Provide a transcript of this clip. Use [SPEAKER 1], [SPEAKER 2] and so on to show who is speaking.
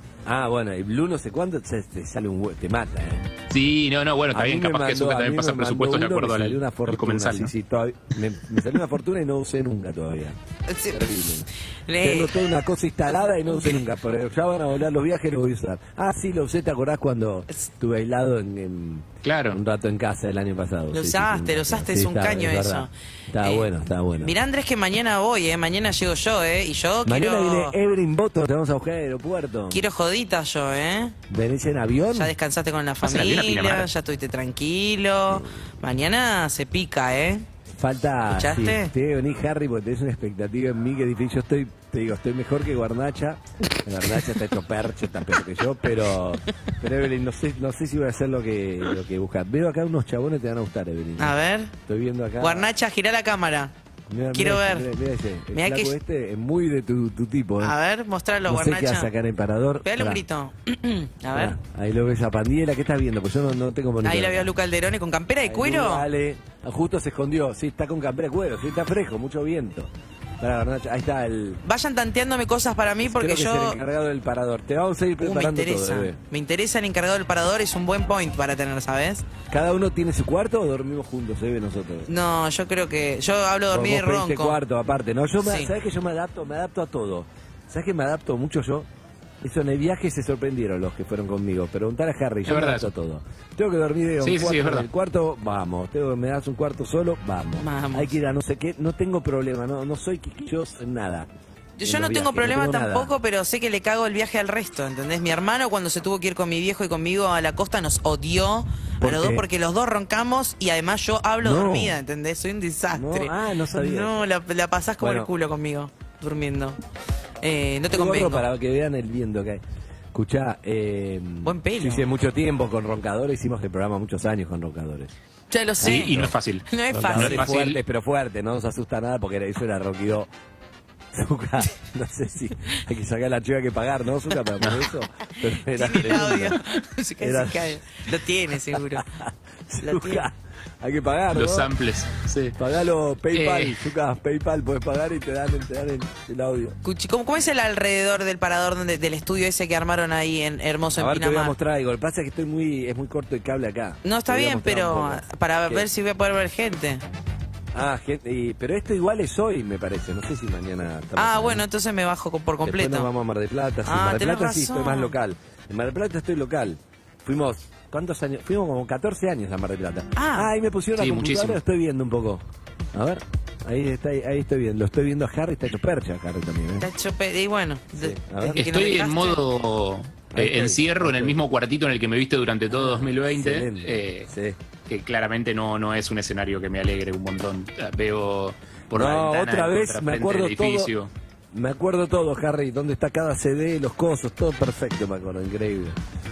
[SPEAKER 1] ah, bueno, el Blue no sé cuánto, se- te sale un hue- te mata. eh.
[SPEAKER 2] Sí, no, no, bueno,
[SPEAKER 1] A
[SPEAKER 2] está
[SPEAKER 1] mí
[SPEAKER 2] bien,
[SPEAKER 1] me
[SPEAKER 2] capaz que
[SPEAKER 1] mandó-
[SPEAKER 2] eso
[SPEAKER 1] a
[SPEAKER 2] también
[SPEAKER 1] mí
[SPEAKER 2] pasa
[SPEAKER 1] me
[SPEAKER 2] presupuesto de
[SPEAKER 1] mandó uno
[SPEAKER 2] acuerdo
[SPEAKER 1] que
[SPEAKER 2] al,
[SPEAKER 1] salió una
[SPEAKER 2] al
[SPEAKER 1] fortuna,
[SPEAKER 2] comensal.
[SPEAKER 1] sí,
[SPEAKER 2] ¿no?
[SPEAKER 1] sí, todavía- me, me salió una fortuna y no usé nunca todavía.
[SPEAKER 3] Sí.
[SPEAKER 1] Terrible.
[SPEAKER 3] Le-
[SPEAKER 1] Tengo toda una cosa instalada y no usé nunca, pero ya van a volar los viajes, lo voy a usar. Ah, sí, lo usé, ¿te acordás cuando estuve aislado en, en-
[SPEAKER 2] Claro.
[SPEAKER 1] un rato en casa el año pasado?
[SPEAKER 3] Lo
[SPEAKER 1] Sí, sí, sí,
[SPEAKER 3] usaste, lo
[SPEAKER 1] un rato.
[SPEAKER 3] usaste,
[SPEAKER 1] Sí,
[SPEAKER 3] es un
[SPEAKER 1] está,
[SPEAKER 3] caño
[SPEAKER 1] es
[SPEAKER 3] eso.
[SPEAKER 1] verdad. Está
[SPEAKER 3] Eh,
[SPEAKER 1] bueno, está bueno.
[SPEAKER 3] Mirá, Andrés, que mañana voy, ¿eh? Mañana llego yo, ¿eh? Y yo
[SPEAKER 1] Mañana
[SPEAKER 3] quiero.
[SPEAKER 1] viene Evelyn Boto, te vamos a buscar al aeropuerto.
[SPEAKER 3] Quiero joditas yo, ¿eh?
[SPEAKER 1] ¿Venís en avión?
[SPEAKER 3] Ya descansaste con la
[SPEAKER 2] Vas a la luna,
[SPEAKER 3] familia,
[SPEAKER 2] Pinamar.
[SPEAKER 3] ya estuviste tranquilo. Mañana se pica, ¿eh?
[SPEAKER 1] Falta.
[SPEAKER 3] ¿Escuchaste?
[SPEAKER 1] sí, Tiene que venir Harry porque tenés una expectativa en mí que es difícil. Yo estoy, te digo, estoy mejor que Guarnacha. Guarnacha está hecho percho, está peor que yo, pero, pero Evelyn, no sé, no sé si voy a hacer lo que, lo que buscas. Veo acá unos chabones que te van a gustar, Evelyn.
[SPEAKER 3] A ver.
[SPEAKER 1] Estoy viendo acá.
[SPEAKER 3] Guarnacha, girá la cámara.
[SPEAKER 1] Mirá,
[SPEAKER 3] Quiero
[SPEAKER 1] mirá,
[SPEAKER 3] ver.
[SPEAKER 1] mirá, mirá ese. El
[SPEAKER 3] Mirá que-
[SPEAKER 1] flaco este es muy de tu, tu tipo. ¿eh?
[SPEAKER 3] A ver, mostralo,
[SPEAKER 1] no sé qué va a
[SPEAKER 3] Guarnacha.
[SPEAKER 1] sacar el parador.
[SPEAKER 3] Pegale un
[SPEAKER 1] Pará,
[SPEAKER 3] grito. A ver.
[SPEAKER 1] pará. Ahí lo ves a Pandiela. ¿Qué estás viendo? Pues yo no, no tengo monitor.
[SPEAKER 3] Ahí la veo a Luca Alderone con campera de
[SPEAKER 1] Ay,
[SPEAKER 3] cuero.
[SPEAKER 1] Dale. Ah, Justo se escondió. Sí, está con campera de cuero. Sí, está fresco, mucho viento. Pará, Garnacha, Ahí está el.
[SPEAKER 3] Vayan tanteándome cosas para mí porque
[SPEAKER 1] creo que es
[SPEAKER 3] yo.
[SPEAKER 1] el encargado del parador. Te vamos a ir
[SPEAKER 3] Uh, me
[SPEAKER 1] preparando
[SPEAKER 3] interesa.
[SPEAKER 1] todo, bebé.
[SPEAKER 3] me interesa el encargado del parador, es un buen point para tener, ¿sabes?
[SPEAKER 1] ¿Cada uno tiene su cuarto o dormimos juntos, bebé, nosotros?
[SPEAKER 3] No, yo creo que. Yo hablo
[SPEAKER 1] Vos-
[SPEAKER 3] dormir y
[SPEAKER 1] vos pediste
[SPEAKER 3] ronco.
[SPEAKER 1] cuarto, aparte. No, yo me,
[SPEAKER 3] Sí.
[SPEAKER 1] ¿sabés que yo me adapto? Me adapto a todo. ¿Sabes que me adapto mucho yo? Eso en el viaje se sorprendieron los que fueron conmigo. Preguntar a Harry, yo me
[SPEAKER 2] verdad
[SPEAKER 1] adapto a todo. Tengo que dormir de un
[SPEAKER 2] Sí, sí, sí,
[SPEAKER 1] cuarto
[SPEAKER 2] es
[SPEAKER 1] en
[SPEAKER 2] verdad.
[SPEAKER 1] el cuarto, vamos. Tengo que me das un cuarto solo, vamos.
[SPEAKER 3] Vamos.
[SPEAKER 1] Hay que ir a no sé qué, no tengo problema, no, no soy quisquilloso en nada.
[SPEAKER 3] Yo,
[SPEAKER 1] En
[SPEAKER 3] no
[SPEAKER 1] los
[SPEAKER 3] tengo
[SPEAKER 1] viajes,
[SPEAKER 3] problema
[SPEAKER 1] tengo nada.
[SPEAKER 3] tampoco, pero sé que le cago el viaje al resto, ¿entendés? Mi hermano cuando se tuvo que ir con mi viejo y conmigo a la costa nos odió a
[SPEAKER 1] ¿Por
[SPEAKER 3] los
[SPEAKER 1] qué?
[SPEAKER 3] dos porque los dos roncamos y además yo hablo
[SPEAKER 1] No.
[SPEAKER 3] dormida, ¿entendés? Soy un desastre.
[SPEAKER 1] No, ah, no sabía
[SPEAKER 3] No, la, la pasás como
[SPEAKER 1] Bueno.
[SPEAKER 3] el culo conmigo, durmiendo. Eh, no te
[SPEAKER 1] Gorro
[SPEAKER 3] convengo.
[SPEAKER 1] para que vean el viento que hay. Escuchá, eh,
[SPEAKER 3] Buen pelo.
[SPEAKER 1] yo hice mucho tiempo con Roncadores, hicimos el programa muchos años con Roncadores.
[SPEAKER 3] Ya lo sé.
[SPEAKER 2] Sí, y no es fácil.
[SPEAKER 3] No es
[SPEAKER 1] Roncadores
[SPEAKER 3] fácil.
[SPEAKER 2] No es fácil.
[SPEAKER 1] fuertes, pero fuerte, no nos asusta nada porque era- eso era Rocky Do. Zucca, no sé si hay que sacar la chiva que pagar, ¿no, Zucca? Para poner eso. Pero era
[SPEAKER 3] Tiene el audio.
[SPEAKER 1] tremendo.
[SPEAKER 3] Se cae,
[SPEAKER 1] Era-
[SPEAKER 3] se cae. Lo tiene, seguro. Lo
[SPEAKER 1] Zucca,
[SPEAKER 3] tiene.
[SPEAKER 1] hay que pagar,
[SPEAKER 2] Los
[SPEAKER 1] ¿no?
[SPEAKER 2] samples. Sí.
[SPEAKER 1] Pagalo PayPal,
[SPEAKER 2] Eh.
[SPEAKER 1] Zucca, PayPal, puedes pagar y te dan, el- te dan el, el audio.
[SPEAKER 3] Cuchi, ¿Cómo, cómo es el alrededor del parador donde, del estudio ese que armaron ahí en Hermoso
[SPEAKER 1] A
[SPEAKER 3] en
[SPEAKER 1] ver, te voy a
[SPEAKER 3] Pinamar?
[SPEAKER 1] mostrar algo. Lo que pasa es que estoy muy, es muy corto el cable acá.
[SPEAKER 3] No, está
[SPEAKER 1] Te voy a
[SPEAKER 3] bien,
[SPEAKER 1] mostrar
[SPEAKER 3] pero
[SPEAKER 1] un poco.
[SPEAKER 3] para
[SPEAKER 1] ¿Qué?
[SPEAKER 3] ver si voy a poder ver gente.
[SPEAKER 1] Ah, gente, y- pero esto igual es hoy, me parece. No sé si mañana. estamos
[SPEAKER 3] Ah,
[SPEAKER 1] acá.
[SPEAKER 3] bueno, entonces me bajo co- por
[SPEAKER 1] Después nos
[SPEAKER 3] completo.
[SPEAKER 1] vamos a Mar del Plata. Sí,
[SPEAKER 3] Ah,
[SPEAKER 1] Mar del
[SPEAKER 3] tenés
[SPEAKER 1] Plata sí,
[SPEAKER 3] razón.
[SPEAKER 1] estoy más local. En Mar del Plata estoy local. Fuimos, ¿cuántos años? Fuimos como 14 años a Mar del Plata.
[SPEAKER 3] Ah.
[SPEAKER 1] ahí me pusieron
[SPEAKER 2] Sí,
[SPEAKER 1] la computadora,
[SPEAKER 2] muchísimo.
[SPEAKER 1] estoy viendo un poco. A ver, ahí, está, ahí estoy viendo. Estoy viendo a Harry, está hecho percha Harry también. ¿eh?
[SPEAKER 3] Está hecho pe- Y bueno,
[SPEAKER 1] Sí,
[SPEAKER 3] de-
[SPEAKER 1] a ver.
[SPEAKER 3] que nos
[SPEAKER 2] Estoy en
[SPEAKER 3] dejaste.
[SPEAKER 2] modo
[SPEAKER 1] Ahí
[SPEAKER 2] eh,
[SPEAKER 1] estoy,
[SPEAKER 2] encierro
[SPEAKER 1] ahí
[SPEAKER 2] en el
[SPEAKER 1] estoy.
[SPEAKER 2] mismo cuartito en el que me viste durante todo 2020,
[SPEAKER 1] Ah, Excelente.
[SPEAKER 2] eh,
[SPEAKER 1] Sí.
[SPEAKER 2] que claramente no, no es un escenario que me alegre un montón. Eh, Veo por la
[SPEAKER 1] no,
[SPEAKER 2] ventana
[SPEAKER 1] otra
[SPEAKER 2] el
[SPEAKER 1] vez me
[SPEAKER 2] contrafrente
[SPEAKER 1] acuerdo
[SPEAKER 2] del edificio.
[SPEAKER 1] todo. Me acuerdo todo, Harry, dónde está cada CD, los cosos, todo perfecto, me acuerdo, increíble.